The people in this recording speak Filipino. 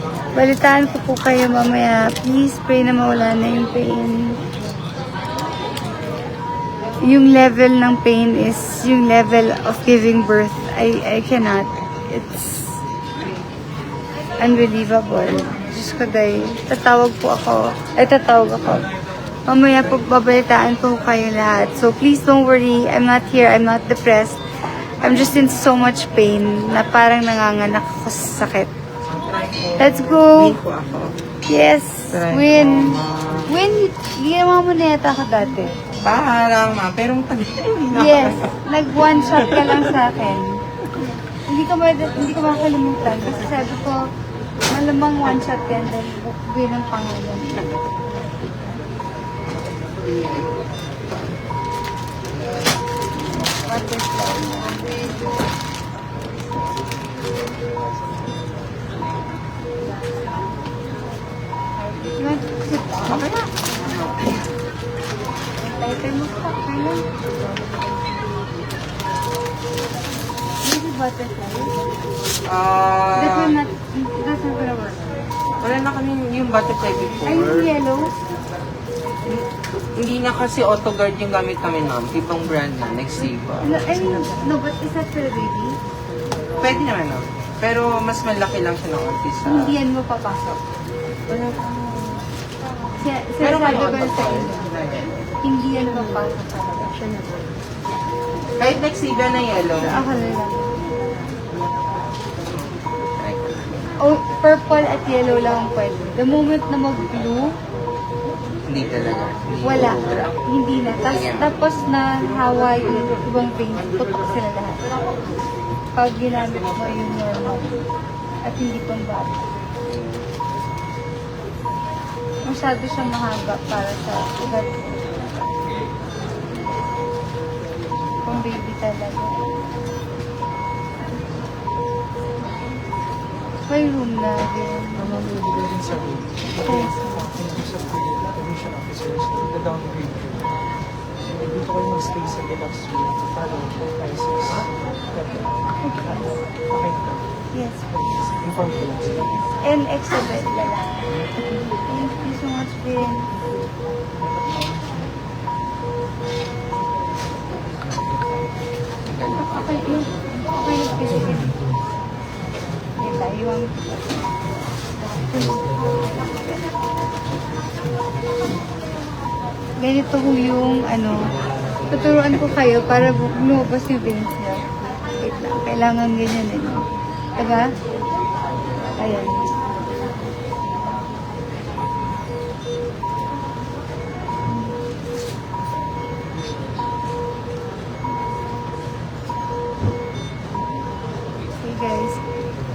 Balitaan ko po kayo mamaya. Please pray na mawala na yung pain. Yung level ng pain is yung level of giving birth. I, I cannot. It's unbelievable. Diyos ko dahil. Tatawag po ako. Ay, tatawag ako. Mamaya po babalitaan po kayo lahat. So please don't worry. I'm not here. I'm not depressed. I'm just in so much pain na parang nanganganak ako sa sakit. Let's go! Yes! Win! Win! Ginawa mo na yata ako dati. Parang, ma'am, pero tagal. Yes! Nag one shot ka lang sa akin. Hindi ko, ma- hindi ko makakalimutan. Kasi sabi ko, malamang one shot yan dahil buhay ng pangalan. Butterfly. You want to sit down? Okay na. Title mo pa. Kaya. Is butterfly. Ah, That will not, that's not gonna work. wala na kami yung butterfly Ay, before. yung yellow? Hindi na kasi auto guard yung gamit namin ma'am. Ibang brand na, Nexiva. No, I mean, no, but is that for the baby? Pwede naman ma'am. Pero mas malaki lang siya ng konti sa... Hindi yan mo papasok. Wala pa. Siya, siya Pero sabi ba sa inyo? Hindi yan papasok talaga. Siya na. Kahit Nexiva na yellow. Ako na lang. Oh, purple at yellow lang ang pwede. The moment na mag-blue, Hindi talaga. Hindi wala. sobra. Hindi na. Tas, tapos na hawa yung ibang things, putok sila lahat. Pag ginamit mo yung normal at hindi pang bago. Masyado siyang mahaba para sa ko. Kung baby talaga. May room na ibigay din sa room? Yes. Thank you sa commission officers. The-downgrade ko. Dito kayo mag-stay sa deluxe room para po prices. Okay. Yes. Inform ko lang sila. And extra bed na lang. Thank you so much, Ben. Okay, yun. Okay, yun. Yung... Ganito ho yung, ano, tuturuan ko kayo para lumabas yung veins niyo. Wait lang, kailangan ganyan eh. Diba? Ayan.